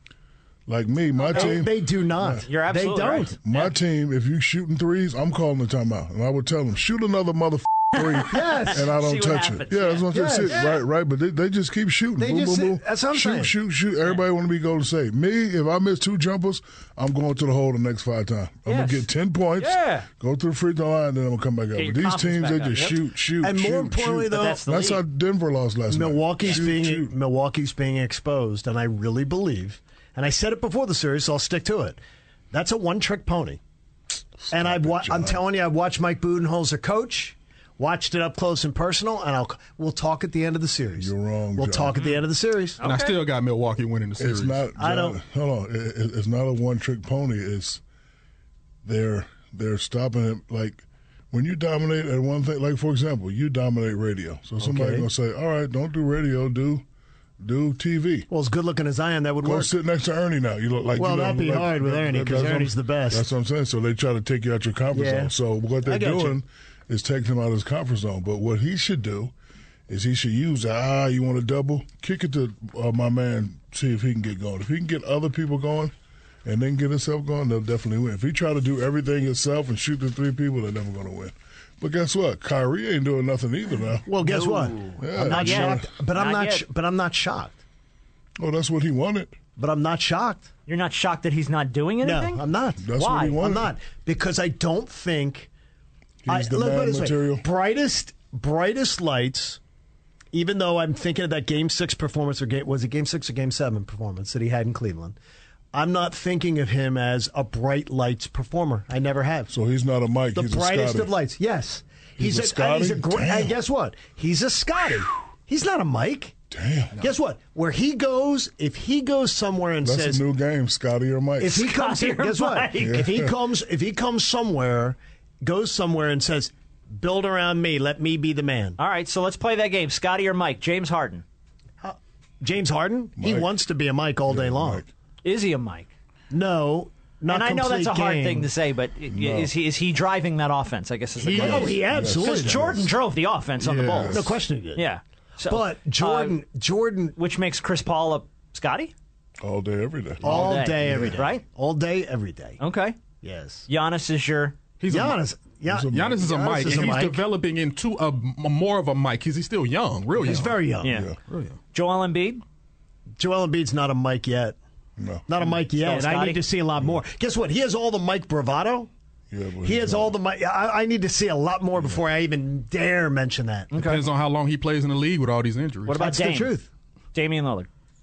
Like me, my They- team they do not. You're They absolutely don't. right. My team, if you shooting threes, I'm calling the timeout, and I would tell them shoot another mother three, Yes. and I don't See what touch happens. it. Yeah, that's what I'm Yes. saying. Yeah. Right, right. But they, they just keep shooting. They boom, just- boom, boom. that's what I'm shoot, saying. shoot, shoot. Everybody want to be going to say me. If I miss two jumpers, I'm going to the hole the next five times. I'm Yes. gonna get ten points. Yeah. Go through the free throw line, then I'm gonna come back up. Get your But these confidence teams, they back up, just yep. shoot, shoot, And shoot, more importantly, shoot. though- But that's the how league. Denver lost last night. Milwaukee's being Milwaukee's being exposed, and I really believe, and I said it before the series, so I'll stick to it. That's a one-trick pony. and I've wa- I'm telling you, I've watched Mike Budenholzer coach, watched it up close and personal, and I'll we'll talk at the end of the series. You're wrong. We'll John. talk at the end of the series. And I still got Milwaukee winning the series. It's not. I don't- Hold on. It- it- it's not a one trick pony. It's they're they're stopping it. Like when you dominate at one thing. Like for example, you dominate radio. So somebody Okay. gonna say, "All right, don't do radio. Do do TV." Well, as good looking as I am, that would Go work. sit next to Ernie now. You look like Well, you know, that'd be like- hard with Ernie, 'cause that's what I'm- Ernie's the best. That's what I'm saying. So they try to take you out your comfort Yeah. zone. So what they're I got you. doing is taking him out of his comfort zone. But what he should do is he should use ah, you want to double, kick it to uh, my man, see if he can get going. If he can get other people going. And then get himself going, they'll definitely win. If he try to do everything himself and shoot the three people, they're never going to win. But guess what? Kyrie ain't doing nothing either now. Well, guess what? Yeah. I'm not shocked, but I'm not. sh- but I'm not shocked. Oh, that's what he wanted. But I'm not shocked. You're not shocked that he's not doing anything? No, I'm not. That's Why? what he I'm wanted. not because I don't think. He's the let me put it man this way. material. brightest, brightest lights. Even though I'm thinking of that Game Six performance, or game, was it Game Six or Game Seven performance that he had in Cleveland? I'm not thinking of him as a bright lights performer. I never have. So he's not a Mike. The he's a brightest Scotty. of lights. Yes, He's a and He's a Scotty? great. Damn. And guess what? He's a Scotty. He's not a Mike. Damn. Guess what? Where he goes, if he goes somewhere and That's says, a new game, Scotty or Mike. if he comes here, guess what? If he comes, if he comes somewhere, goes somewhere and says, "Build around me, let me be the man." All right, so let's play that game. Scotty or Mike? James Harden. James Harden, he wants to be a Mike all day long. Is he a Mike? No, not. and I know that's a complete hard game. thing to say, but i No. is he is he driving that offense? I guess is the He question. is. Oh, he absolutely Because Jordan does. drove the offense on the Yes. Bulls. No question he did. Yeah, um, But Jordan- Jordan, which makes Chris Paul a Scotty all day, every day, All day, every day. right? All day, every day. Okay. Yes. Giannis is your. He's a- Giannis. Yeah, Giannis is a Giannis Mike, is a and he's Mike. developing into a, a more of a Mike because he's still young, real young. He's very young. Yeah. Really? Joel Embiid. Joel Embiid's not a Mike yet. No. Not a Mike yet. Still a I Scotty? need to see a lot more. Guess what? He has all the Mike bravado. Yeah, but He has all the Mike. I, I need to see a lot more before I even dare mention that. Mm-hmm. Depends on how long he plays in the league with all these injuries. What about That's Dame? the truth. Damian Lillard.